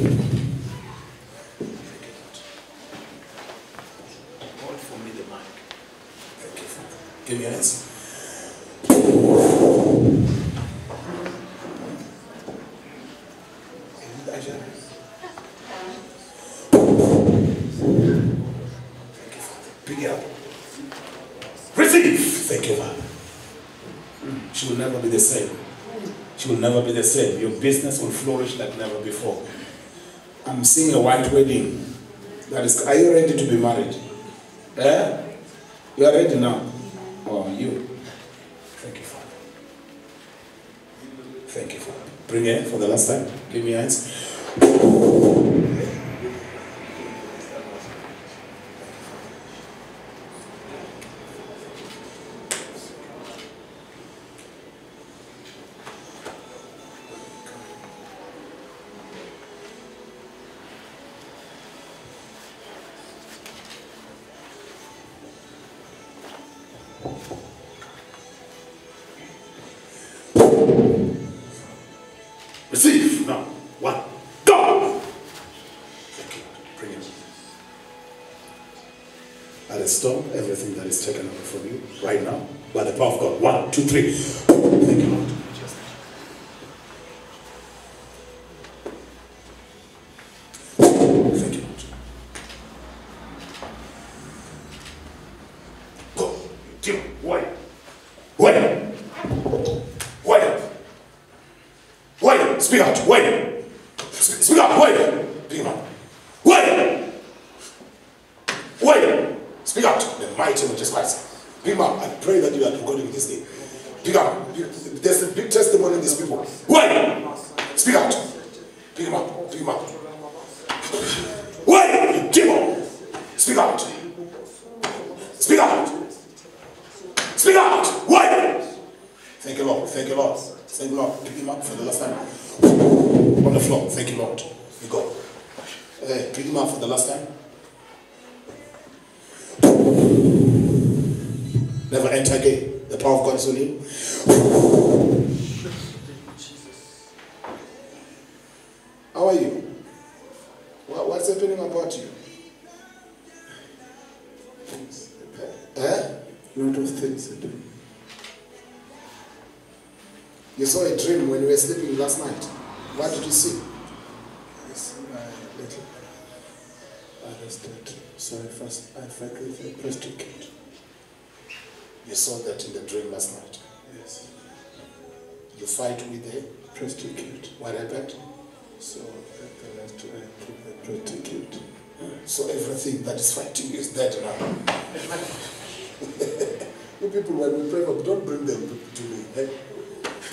Hold for me the mic. Thank you, Father. Give me hands. Elijah. Thank you, Father. Pick it up. Receive. Thank you, Father. She will never be the same. She will never be the same. Your business will flourish like never before. I'm seeing a white wedding. That is, are you ready to be married? Eh? You are ready now. Oh, you. Thank you, Father. Thank you, Father. Bring it for the last time. Give me your hands. Receive now. One. Go. Thank you. Bring it. I restore everything that is taken away from you right now by the power of God. One, two, three. Thank you, Lord. Just- Thank you, Lord. Go. Jim, wait. Wait. Wait. Wait. Speak out. Wait. Speak, speak out. Wait. Big man. Wait. Wait. Speak out. The mighty of Jesus Christ. Big man, I pray that you are recording this day. Big up. There's a big testimony in these people. Wait. Speak out. Big man. Big man. Wait. You demon. Speak out. Speak out. Speak out. Wait. Thank you, Lord. Thank you, Lord. Thank you, Lord. Pick him up for the last time. On the floor. Thank you, Lord. You go. Uh, hey, pick him up for the last time. Never enter again. The power of God is on you. How are you? What, what's happening about you? Lot of things. You saw a dream when you were sleeping last night. What did you see? I see my little brother arrested. So I first I fight with a prostitute. You saw that in the dream last night. Yes. You fight with a Prostitute. what happened? So at the last I took the prostitute. So everything that is fighting is dead now. you people, when we pray for, don't bring them to me. eh?